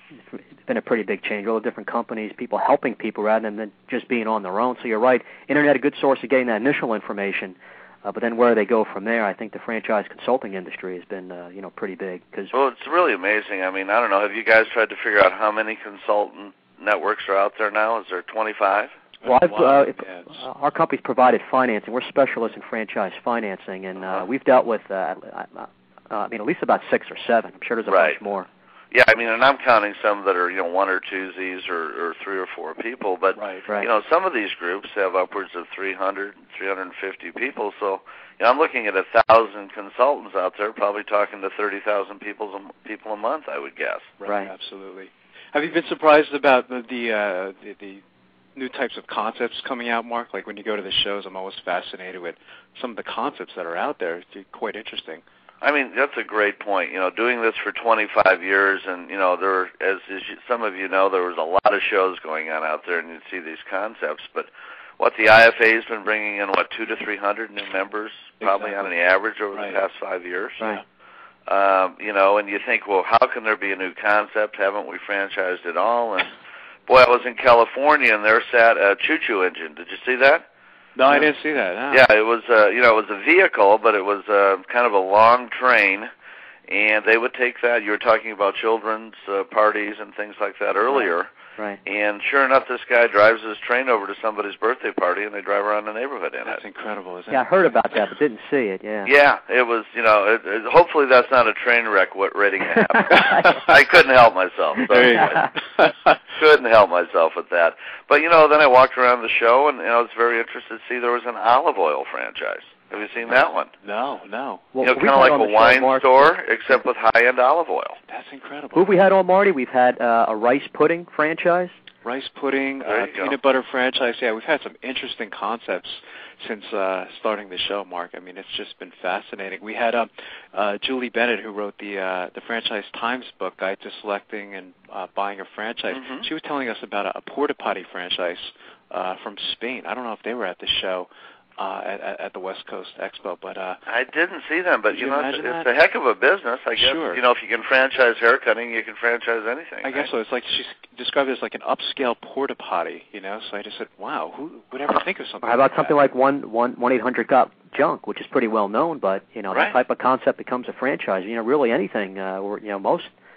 it's been a pretty big change. All the different companies, people helping people rather than just being on their own. So you're right. Internet a good source of getting that initial information, uh, but then where they go from there, I think the franchise consulting industry has been uh, you know pretty big because Well, it's really amazing. I mean, I don't know. Have you guys tried to figure out how many consultant networks are out there now? Is there 25? well, I've, Wow, uh, if, yeah, it's- uh, our company's provided financing. We're specialists in franchise financing, and uh, Uh-huh. we've dealt with uh, I, I- I mean at least about six or seven. I'm sure there's a Right. bunch more. Yeah, I mean, and I'm counting some that are you know one or two Z's or, or three or four people, but right. Right. you know some of these groups have upwards of 300 350 people so you know i'm looking at a thousand consultants out there probably talking to 30,000 people a m- people a month i would guess Right, Right. absolutely. Have you been surprised about the the, uh, the the new types of concepts coming out, Mark? Like when you go to the shows, I'm always fascinated with some of the concepts that are out there. It's quite interesting. i mean that's a great point you know doing this for 25 years and you know there as, as you, some of you know there was a lot of shows going on out there and you'd see these concepts but what the IFA's been bringing in what 2 to 300 new members probably on Exactly. an average over Right. the past 5 years Right. um, you know, and you think, well, how can there be a new concept? Haven't we franchised it all? And boy, I was in California, and there sat a choo-choo engine. Did you see that? No, I Yeah. didn't see that. Ah. huh? Yeah, it was, uh, you know, it was a vehicle, but it was uh, kind of a long train, and they would take that. You were talking about children's uh, parties and things like that earlier, Right. and sure enough, this guy drives his train over to somebody's birthday party, and they drive around the neighborhood in it. That's incredible, isn't Yeah, I it? heard about that, but didn't see it. Yeah. Yeah, it was. You know, it, it, hopefully that's not a train wreck. What rating it happened. I- I couldn't help myself. So There anyway, you go. couldn't help myself with that. But you know, then I walked around the show, and, and I was very interested to see there was an olive oil franchise. Have you seen that one? no, no, Well, you know, we kind had of like on a the show wine Mark- store, except with high-end olive oil. that's incredible. Who have we had on, Marty? We've had uh, a rice pudding franchise. Rice pudding, There uh, you go. peanut butter franchise. Yeah, we've had some interesting concepts since uh, starting the show, Mark. I mean, it's just been fascinating. We had um, uh, Julie Bennett, who wrote the uh, the Franchise Times book, Guide to Selecting and uh, Buying a Franchise. Mhm. She was telling us about a, a porta potty franchise uh, from Spain. I don't know if they were at the show uh, at, at- at the West Coast Expo, but uh, I didn't see them, but Could you, you know, it's, imagine it's that? a heck of a business. I guess Sure. you know, if you can franchise hair cutting, you can franchise anything. I guess so. It's like she described it as like an upscale porta potty, you know. So I just said, wow, who would ever think of something? Or how about like something that? like one one one eight hundred got junk, which is pretty well known, but you know Right. that type of concept becomes a franchise. You know, really anything, uh, or you know most